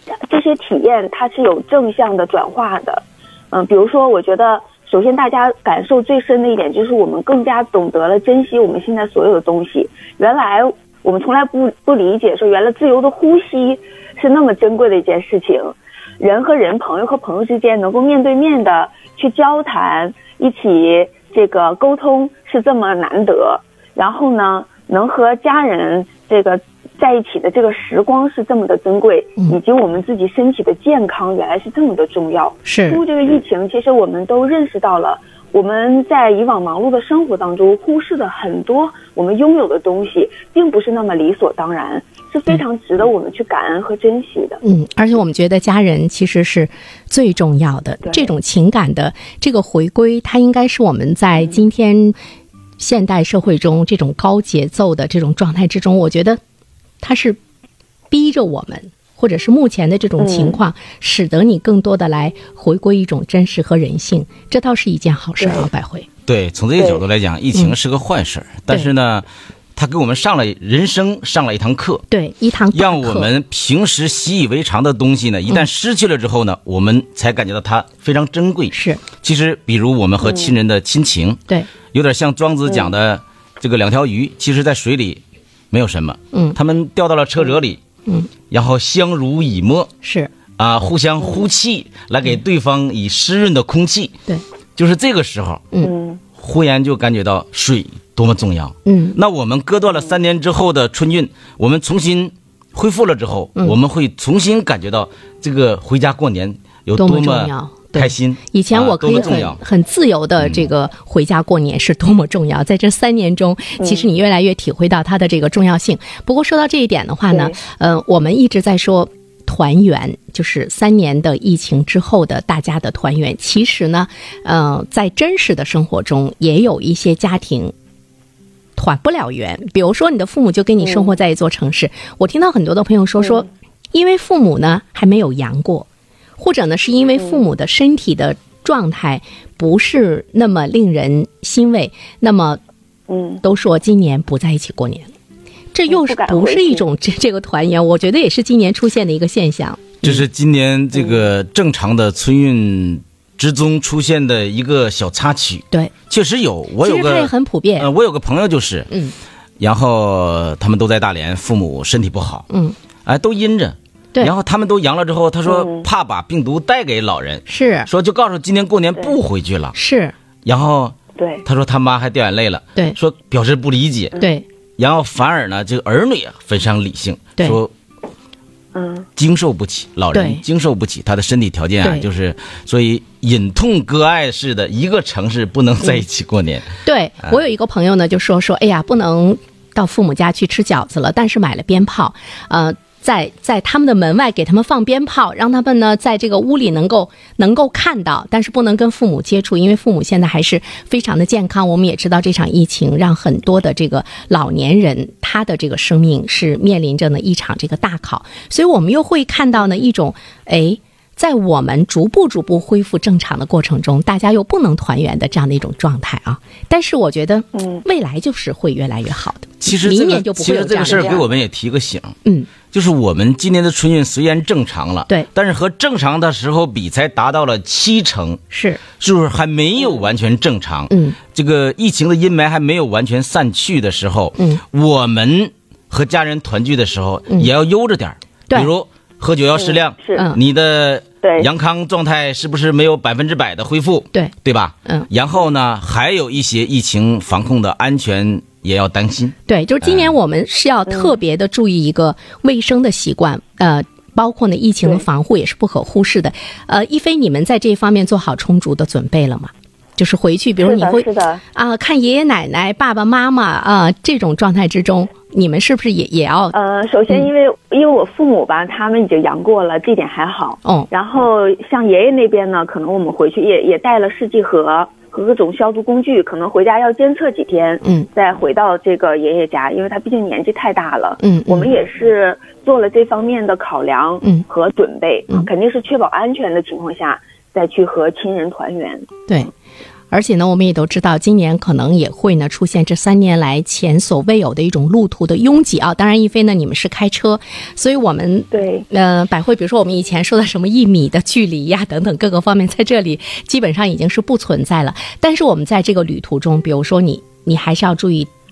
这些体验它是有正向的转化的。嗯、比如说，我觉得首先大家感受最深的一点就是我们更加懂得了珍惜我们现在所有的东西。原来我们从来不不理解，说原来自由的呼吸是那么珍贵的一件事情。人和人、朋友和朋友之间能够面对面的去交谈，一起这个沟通是这么难得。然后呢，能和家人这个在一起的这个时光是这么的珍贵，嗯以及我们自己身体的健康原来是这么的重要。是通过这个疫情，其实我们都认识到了，我们在以往忙碌的生活当中忽视的很多我们拥有的东西，并不是那么理所当然，是非常值得我们去感恩和珍惜的。嗯，而且我们觉得家人其实是最重要的，对这种情感的这个回归，它应该是我们在今天现代社会中这种高节奏的这种状态之中，我觉得它是逼着我们。或者是目前的这种情况，使得你更多的来回归一种真实和人性，这倒是一件好事儿啊，百惠。对，从这个角度来讲，疫情是个坏事儿，嗯但对是呢，它给我们上了人生上了一堂课，对，一堂大课嗯让我们平时习以为常的东西呢，一旦失去了之后呢，我们才感觉到它非常珍贵。是嗯其实，比如我们和亲人的亲情，对，有点像庄子讲的这个两条鱼，其实在水里没有什么，嗯他们掉到了车辙里，嗯，然后相濡以沫是，啊，互相呼气，来给对方以湿润的空气。对，就是这个时候，嗯，忽然就感觉到水多么重要。嗯，那我们割断了三年之后的春运，我们重新嗯恢复了之后，我们会重新感觉到这个回家过年有多么么重要对开心。以前啊我可以多么重很、嗯要嗯很自由的这个回家过年是多么重要，在这三年中，其实你越来越体会到它的这个重要性。不过说到这一点的话呢对，呃，我们一直在说团圆，就是三年的疫情之后的大家的团圆。其实呢，呃，在真实的生活中，也有一些家庭团不了圆。比如说，你的父母就跟你生活在一座城市，我听到很多的朋友说说，因为父母呢还没有阳过，或者呢是因为父嗯母的身体的状态不是那么令人欣慰，那么嗯，都说今年不在一起过年。这又是不敢不回是一去种 这这个团圆？我觉得也是今年出现的一个现象。这是今年这个正常的春运之中出现的一个小插曲，对，确实有。我其有实它也个很普遍。呃，我有个朋友就是，嗯，然后他们都在大连，父母身体不好，嗯，哎，都阴着。对然后他们都阳了之后，他说嗯怕把病毒带给老人，是说就告诉今年过年不回去了。是，然后对，他说他妈还掉眼泪了，对说表示不理解。对然后反而呢，这个儿女啊非常理性，对说嗯，经受不起，老对人经受不起他的身体条件啊，对就是所以忍痛割爱似的，一个城市不能在一起过年。对。我有一个朋友呢，就说说，哎呀，不能到父母家去吃饺子了，但是买了鞭炮，呃。在在他们的门外给他们放鞭炮，让他们呢在这个屋里能够能够看到，但是不能跟父母接触，因为父母现在还是非常的健康。我们也知道这场疫情让很多的这个老年人他的这个生命是面临着呢一场这个大考，所以我们又会看到呢一种哎。在我们逐步逐步恢复正常的过程中，大家又不能团圆的这样的一种状态啊。但是我觉得，嗯，未来就是会越来越好的。其实这明个年就不其会有这实这样的个事这儿给样我们也提个醒，嗯，就是我们今年的春运虽然正常了，对但是和正常的时候比才达到了七成，是是不是还没有完全正常？嗯，这个疫情的阴霾还没有完全散去的时候，嗯，我们和家人团聚的时候也要悠着点儿，对比如喝酒要适量，是嗯你的对阳康状态是不是没有百分之百的恢复？对对吧？嗯然后呢，还有一些疫情防控的安全也要担心。对，就是哎今年我们是要特别的注意一个卫生的习惯，呃。包括呢，疫情的对防护也是不可忽视的。呃，一菲，你们在这方面做好充足的准备了吗？就是回去，比如是你的，会是的，啊、看爷爷奶奶、爸爸妈妈啊、这种状态之中，你们是不是也也要？呃，首先因为、因为我父母吧，他们已经阳过了，这点还好。哦，然后像爷爷那边呢，可能我们回去也也带了试剂盒和各种消毒工具，可能回家要监测几天，嗯，再回到这个爷爷家，因为他毕竟年纪太大了。嗯，我们也是做了这方面的考量，嗯和准备，啊嗯肯定是确保安全的情况下再去和亲人团圆。对，而且呢，我们也都知道，今年可能也会呢出现这三年来前所未有的一种路途的拥挤啊。当然，一飞呢，你们是开车，所以我们对，呃，百惠，比如说我们以前说的什么一米的距离呀、等等各个方面，在这里基本上已经是不存在了。但是我们在这个旅途中，比如说你，你还是要注意